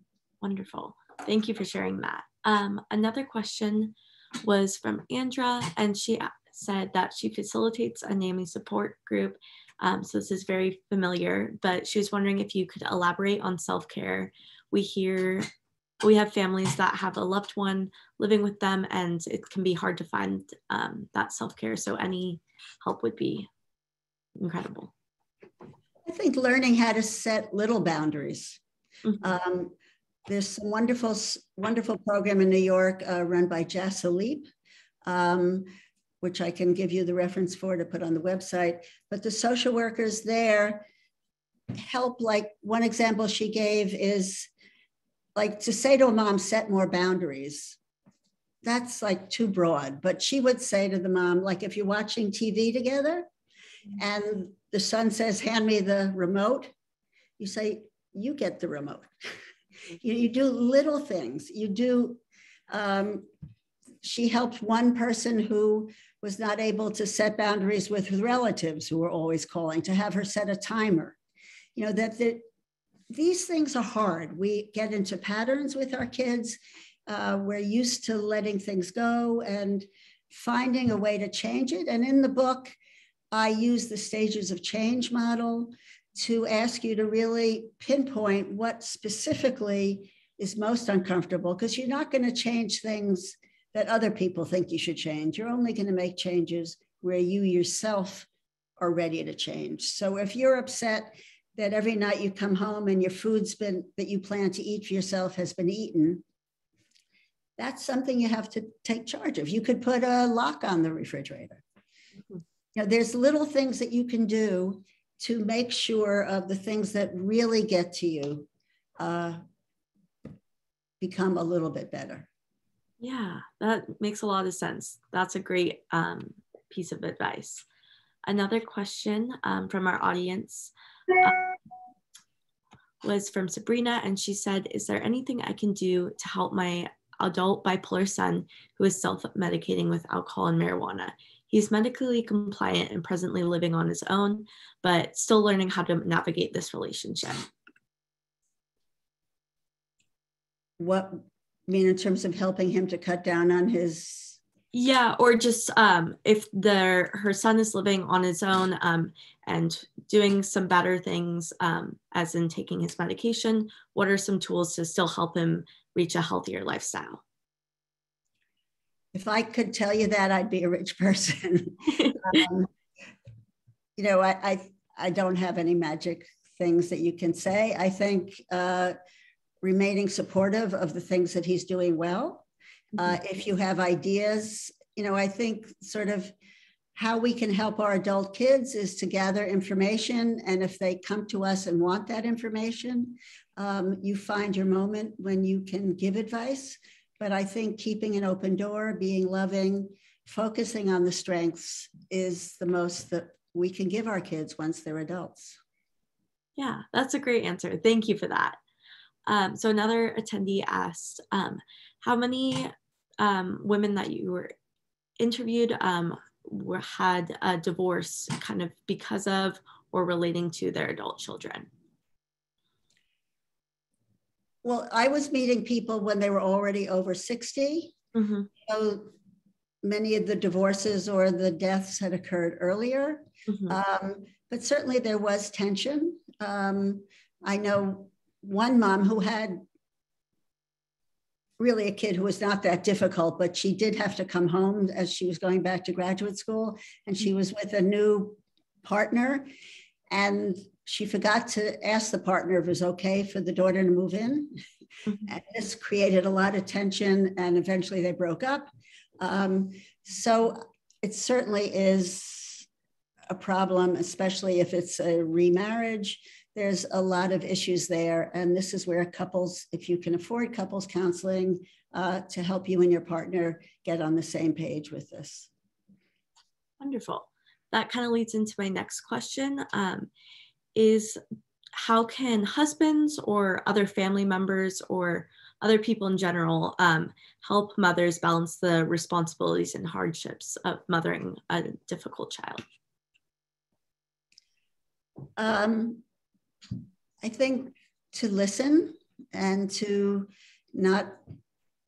Wonderful. Thank you for sharing that. Um, another question was from Andra, and she said that she facilitates a NAMI support group. Um, so this is very familiar, but she was wondering if you could elaborate on self care. We hear we have families that have a loved one living with them, and it can be hard to find um, that self care. So any help would be incredible. I think learning how to set little boundaries. Mm-hmm. Um, there's some wonderful, wonderful program in New York uh, run by JASA LEAP, um, which I can give you the reference for to put on the website. But the social workers there help, like one example she gave is like to say to a mom, set more boundaries. That's like too broad. But she would say to the mom, like if you're watching TV together and the son says, hand me the remote, you say, you get the remote. you, you do little things. You do, um, she helped one person who was not able to set boundaries with relatives who were always calling to have her set a timer. You know, that the, these things are hard. We get into patterns with our kids. Uh, we're used to letting things go and finding a way to change it. And in the book, I use the stages of change model to ask you to really pinpoint what specifically is most uncomfortable because you're not going to change things that other people think you should change. You're only going to make changes where you yourself are ready to change. So if you're upset that every night you come home and your food's been that you plan to eat for yourself has been eaten, that's something you have to take charge of. You could put a lock on the refrigerator. Mm-hmm. You know, there's little things that you can do to make sure of the things that really get to you uh, become a little bit better. Yeah, that makes a lot of sense. That's a great um, piece of advice. Another question um, from our audience uh, was from Sabrina, and she said, Is there anything I can do to help my adult bipolar son who is self medicating with alcohol and marijuana? He's medically compliant and presently living on his own, but still learning how to navigate this relationship. What I mean in terms of helping him to cut down on his yeah or just um, if their her son is living on his own um, and doing some better things um, as in taking his medication what are some tools to still help him reach a healthier lifestyle if I could tell you that, I'd be a rich person. um, you know, I, I, I don't have any magic things that you can say. I think uh, remaining supportive of the things that he's doing well. Uh, mm-hmm. if you have ideas, you know, I think sort of how we can help our adult kids is to gather information. And if they come to us and want that information, um, you find your moment when you can give advice. But I think keeping an open door, being loving, focusing on the strengths is the most that we can give our kids once they're adults. Yeah, that's a great answer. Thank you for that. Um, so another attendee asked, um, how many um, women that you were interviewed um, were, had a divorce kind of because of or relating to their adult children? Well, I was meeting people when they were already over 60. Mm-hmm. So many of the divorces or the deaths had occurred earlier. Mm-hmm. Um, but certainly there was tension. Um, I know one mom who had really a kid who was not that difficult, but she did have to come home as she was going back to graduate school, and she was with a new partner. And she forgot to ask the partner if it was okay for the daughter to move in. Mm-hmm. And this created a lot of tension, and eventually they broke up. Um, so it certainly is a problem, especially if it's a remarriage. There's a lot of issues there. And this is where couples, if you can afford couples counseling uh, to help you and your partner get on the same page with this. Wonderful. That kind of leads into my next question um, is how can husbands or other family members or other people in general um, help mothers balance the responsibilities and hardships of mothering a difficult child? Um, I think to listen and to not,